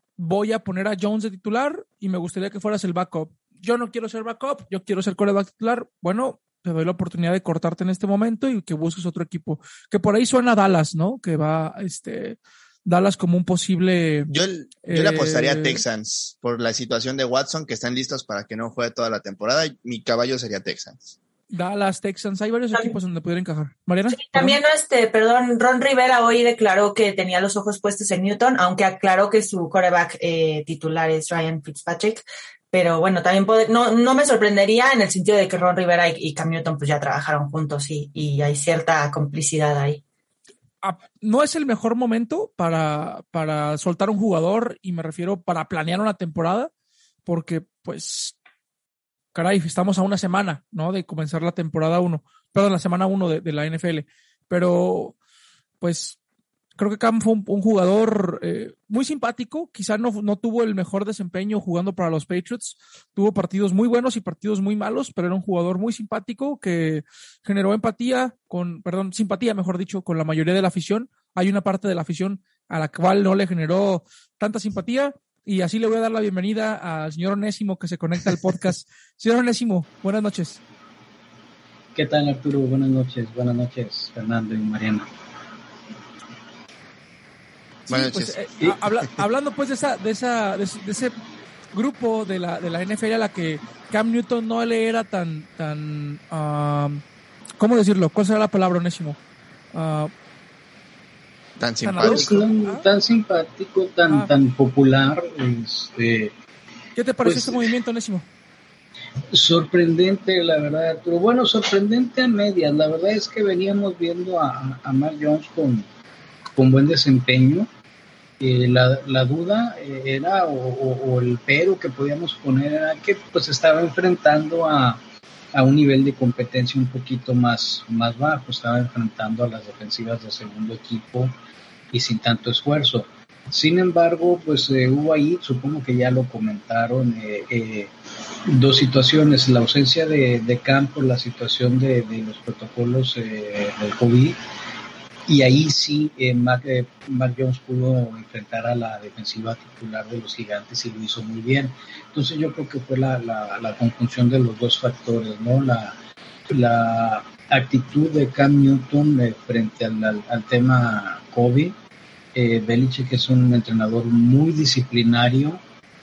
voy a poner a Jones de titular y me gustaría que fueras el backup. Yo no quiero ser backup, yo quiero ser coreback titular. Bueno, te doy la oportunidad de cortarte en este momento y que busques otro equipo. Que por ahí suena Dallas, ¿no? Que va, este, Dallas como un posible. Yo, yo le apostaría a eh, Texans por la situación de Watson, que están listos para que no juegue toda la temporada. Mi caballo sería Texans. Dallas, Texans, hay varios equipos donde pudiera encajar. Mariana. también, este, perdón, Ron Rivera hoy declaró que tenía los ojos puestos en Newton, aunque aclaró que su quarterback eh, titular es Ryan Fitzpatrick. Pero bueno, también no, no me sorprendería en el sentido de que Ron Rivera y, Cam Newton pues ya trabajaron juntos y, y hay cierta complicidad ahí. Ah, no es el mejor momento para, para soltar un jugador y me refiero para planear una temporada porque pues caray, estamos a una semana, ¿no? De comenzar la temporada 1, perdón, la semana 1 de, la NFL. Pero, pues, creo que Cam fue un, jugador eh, muy simpático, quizá no, no, tuvo el mejor desempeño jugando para los Patriots, tuvo partidos muy buenos y partidos muy malos, pero era un jugador muy simpático que generó empatía con, perdón, simpatía, mejor dicho, con la mayoría de la afición. Hay una parte de la afición a la cual no le generó tanta simpatía. Y así le voy a dar la bienvenida al señor Onésimo que se conecta al podcast. señor Onésimo, buenas noches. ¿Qué tal Arturo? Buenas noches, buenas noches Fernando y Mariana. Pues, eh, hablando pues de esa, de esa, de, ese grupo de la, de la NFL a la que Cam Newton no le era tan, tan, ¿cómo decirlo? ¿Cuál será la palabra, Onésimo? Ah, tan simpático. Tan, simpático, tan, ah. tan popular. Este, ¿Qué te parece pues, ese movimiento, Onésimo? Sorprendente, la verdad, pero bueno, sorprendente a medias. La verdad es que veníamos viendo a, a Mark Jones con, con buen desempeño Eh, la, la, duda eh, era, o, o, o, el pero que podíamos poner era que pues estaba enfrentando a, a, un nivel de competencia un poquito más, más bajo, estaba enfrentando a las defensivas de segundo equipo y sin tanto esfuerzo. Sin embargo, pues eh, hubo ahí, supongo que ya lo comentaron, eh, eh, dos situaciones, la ausencia de, de campo, la situación de, de los protocolos del COVID, y ahí sí Mac, Mac, Jones pudo enfrentar a la defensiva titular de los gigantes y lo hizo muy bien. Entonces yo creo que fue la, la, la conjunción de los dos factores, ¿no? La, la actitud de Cam Newton frente al, al, al tema COVID, eh, Belichick es un entrenador muy disciplinario,